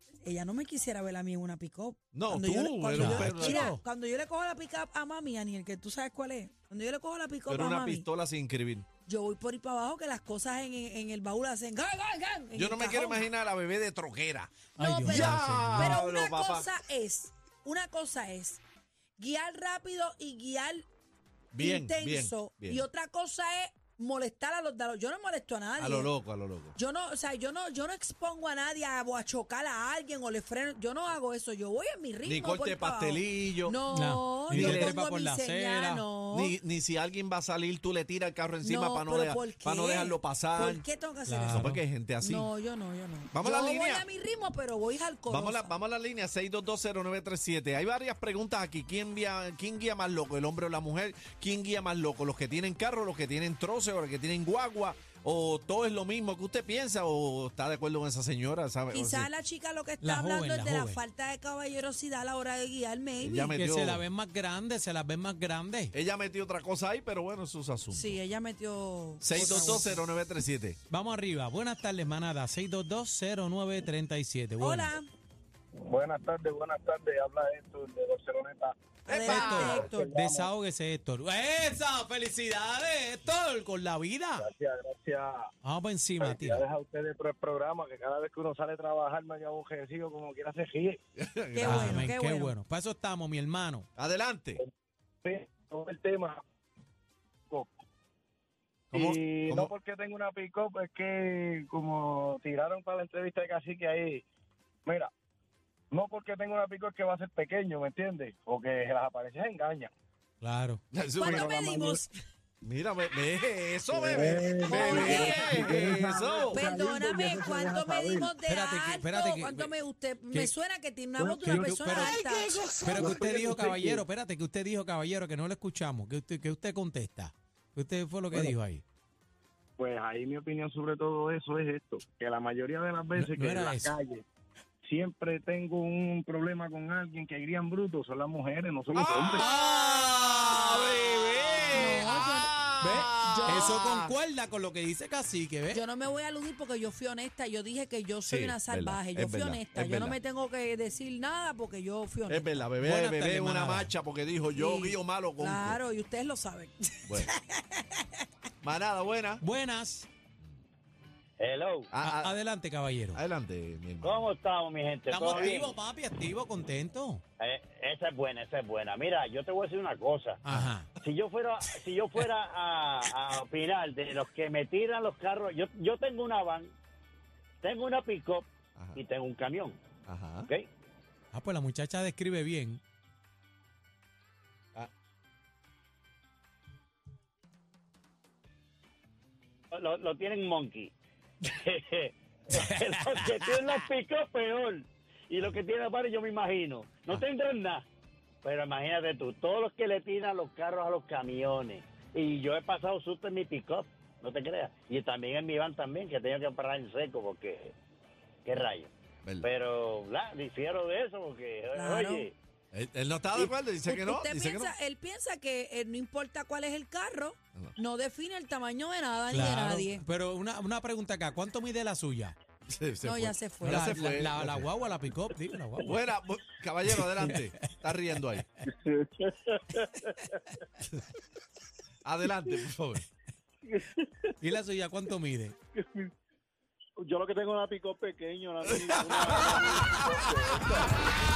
ella no me quisiera ver a mí en una pick-up. No, Cuando tú, yo le- pero- cuando yo- pero- Mira, cuando yo le cojo la pick-up a mami, Aniel, que tú sabes cuál es, cuando yo le cojo la pick-up Pero a una mami, pistola sin escribir. yo voy por ahí para abajo que las cosas en, en- en el baúl hacen... ¡gan, gan, gan! en Yo el no me quiero cajón. imaginar a bebé de troquera. Ay, Dios No, pero, mío, Ya. señor. pero Pablo, una papá. cosa es, una cosa es guiar rápido y guiar Bien, intenso. bien, bien. Y otra cosa es molestar a los de a los- Yo no molesto a nadie. A lo loco, a lo loco. Yo no, o sea, yo no, yo no expongo a nadie a, o a chocar a alguien o le freno. Yo no hago eso. Yo voy en mi ritmo. Ni corte voy de para abajo. pastelillo. No, No, ni yo le trepa pongo por mi la acera, señal, no. Ni, ni si alguien va a salir, tú le tiras el carro encima para, no pero dejar- ¿por para no qué? dejarlo pasar. ¿Por qué tengo que hacer Claro. No, eso? porque hay gente así. No, yo no, yo no. Vamos a yo la voy línea. a mi ritmo, pero voy al Vamos a, la, vamos a la línea 6220937. Hay varias preguntas aquí. ¿Quién guía, ¿Quién guía más loco, el hombre o la mujer? ¿Quién guía más loco? ¿Los que tienen carro, los que tienen troce o los que tienen guagua? ¿O todo es lo mismo que usted piensa? ¿O está de acuerdo con esa señora? ¿sabe? O Quizás si- la chica lo que está La joven, hablando la es de la joven. falta de caballerosidad a la hora de guiar, maybe. Ella metió, Que se la ven más grande, se las ven más grandes. ella metió otra cosa ahí, pero bueno, sus asuntos. Sí, ella metió. 6220937. Vamos arriba. Buenas tardes, manada. 6220937. Hola. Buenas tardes, buenas tardes. Habla Héctor de Barceloneta. Adelante, Héctor, Héctor. desahógese, Héctor. ¡Esa! ¡Felicidades, Héctor! Con la vida. Gracias, gracias. Vamos por encima, tío. Felicidades a ustedes por el programa, que cada vez que uno sale a trabajar medio abujecido, como quiera se ríe. Qué bueno, Amén, qué bueno. Para eso estamos, mi hermano. Adelante. Sí, todo el tema. ¿Cómo- y cómo? no porque tengo una pick-up, es que como tiraron para la entrevista de Cacique ahí, mira, no porque tengo una pick-up es que va a ser pequeño, ¿me entiendes? O que las apariencias engañan. Claro. Eso, ¿Cuánto mira, medimos? Mira, ve, ve eso, bebé. Eh, Bebé, eh, eso. Perdóname, Sabiendo, ¿cuánto viejo, se deja medimos de Espérate que- alto? espérate que- ¿Cuánto me usted? que- Me suena que tiene una voz de que- una que- persona pero- alta. Pero que Lo usted que dijo, usted caballero, quiere. espérate, que usted dijo, caballero, que no lo escuchamos, que usted, que usted contesta. Que usted fue lo que Bueno, dijo ahí. Pues ahí mi opinión sobre todo eso es esto, que la mayoría de las veces no que era en la eso. calle siempre tengo un problema con alguien que grían bruto, son las mujeres, no son los hombres. ¡Ah, bebé! No, yo- Ah, ¿Ve? Eso concuerda con lo que dice Cacique, ¿ve? Yo no me voy a aludir porque yo fui honesta. Yo dije que yo soy Sí, una es salvaje. verdad, Yo es fui verdad, honesta. es Yo no verdad. me tengo que decir nada porque yo fui honesta. Es verdad, bebé, Buenas bebé tardes, es una manada. marcha porque dijo yo Sí, guío malo con. Claro, y ustedes lo saben. Bueno. Manada, buena. Buenas. Hello. A- a- Adelante, caballero. Ah, adelante, mi hermano. ¿Cómo estamos, mi gente? Estamos ¿Todo bien? activos, papi, activos, contentos. Eh, esa es buena, esa es buena. Mira, yo te voy a decir una cosa. Ajá. Si yo fuera, si yo fuera a, a opinar de los que me tiran los carros, yo, yo tengo una van, tengo una pick-up Ajá, y tengo un camión, ajá. ¿ok? Ah, pues la muchacha describe bien. Lo, lo tienen monkey. los que tienen los pick-up, peor. Y los que tienen la van, yo me imagino. No Ah. tendrán nada. Pero imagínate tú, todos los que le tiran los carros a los camiones. Y yo he pasado susto en mi pick-up, no te creas. Y también en mi van también, que tenía que parar en seco porque... ¿Qué rayo? pues, verdad. Pero, la, difiero de eso porque, Claro. oye... Él, él no está de acuerdo, dice que no. Usted Dice que no. piensa, Él piensa que eh, no importa cuál es el carro, No. no define el tamaño de nada ni de Claro. nadie. Pero una, una pregunta acá, ¿cuánto mide la suya? Se- se no, fue. ya se fue. Ya Pues la, se fue, la- la- ya se la fue. guagua, la pick-up, dime la guagua. Buena, bu- caballero, adelante. Está riendo ahí. Adelante, por favor. ¿Y la suya cuánto mide? Yo lo que tengo es una pick-up pequeña, no tengo ninguna-